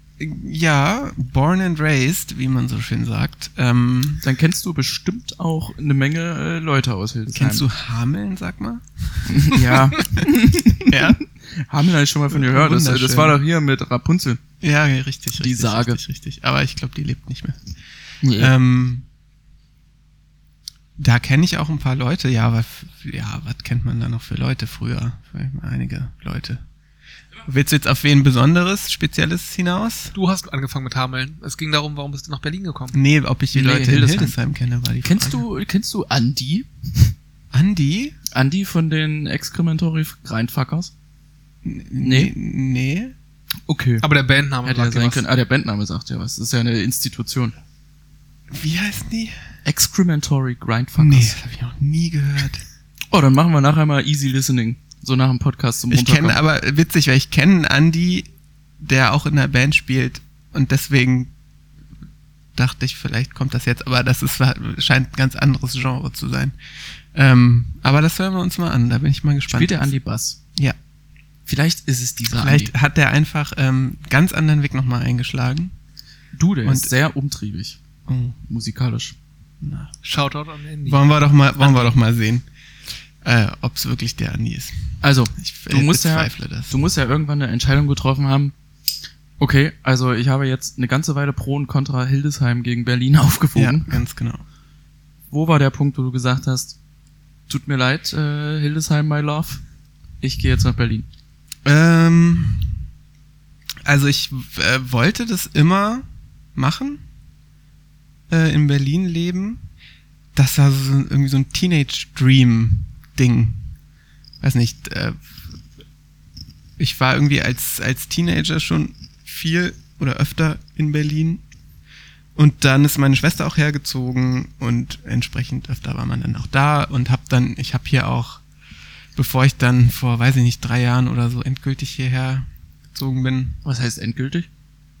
ja, born and raised, wie man so schön sagt. Ähm, Dann kennst du bestimmt auch eine Menge äh, Leute aus Hildesheim. kennst du Hameln, sag mal? du? Ja. Ja. haben wir eigentlich schon mal von dir gehört. Das, das Wunderschön. war doch hier mit Rapunzel. Ja, richtig, richtig. Die Sage. Richtig, richtig. Aber ich glaube, die lebt nicht mehr. Ähm, Ähm, da kenne ich auch ein paar Leute, ja, aber f- ja, was kennt man da noch für Leute früher? Vielleicht mal Einige Leute. Willst du jetzt auf wen Besonderes, Spezielles hinaus? du hast angefangen mit Hameln. Es ging darum, warum bist du nach Berlin gekommen? Nee, ob ich die Nee, Leute Hildesheim. in Hildesheim kenne, war die kennst Frage. du, kennst du Andi? Andi? Andi von den Excrementory Grindfuckers? Nee. Nee. Okay. Aber der Bandname Hätte ja sagt dir sein was. können. Ah, der Bandname sagt ja was. Das ist ja eine Institution. Wie heißt die? Excrementory Grindfuckers. Nee, das habe ich noch nie gehört. Oh, dann machen wir nachher mal Easy Listening. So nach dem Podcast zum Ich Runterkommen. kenne aber, witzig, weil ich kenne einen Andi, der auch in der Band spielt und deswegen dachte ich, vielleicht kommt das jetzt, aber das ist, scheint ein ganz anderes Genre zu sein. Ähm, aber das hören wir uns mal an, da bin ich mal gespannt. Spielt der Andi Bass? Ja. Vielleicht ist es dieser Vielleicht Andi. hat der einfach ähm, ganz anderen Weg nochmal eingeschlagen. Du, der Und- ist sehr umtriebig. Oh, Musikalisch. na. Shoutout an Andy. Wollen wir doch mal, wollen wir doch mal sehen, äh, ob es wirklich der Andi ist. Also, Ich du, musst ja, bezweifle das. du musst ja irgendwann eine Entscheidung getroffen haben. Okay, also ich habe jetzt eine ganze Weile Pro und Contra Hildesheim gegen Berlin ja, aufgewogen. ganz genau. Wo war der Punkt, wo du gesagt hast, tut mir leid, äh, Hildesheim, my love, ich gehe jetzt nach Berlin. Ähm, also ich äh, wollte das immer machen, äh, in Berlin leben. Das war so, irgendwie so ein Teenage-Dream-Ding. Weiß nicht. Äh, ich war irgendwie als, als Teenager schon viel oder öfter in Berlin. Und dann ist meine Schwester auch hergezogen und entsprechend öfter war man dann auch da und hab dann, ich habe hier auch bevor ich dann vor, weiß ich nicht, drei Jahren oder so endgültig hierher gezogen bin. Was heißt endgültig?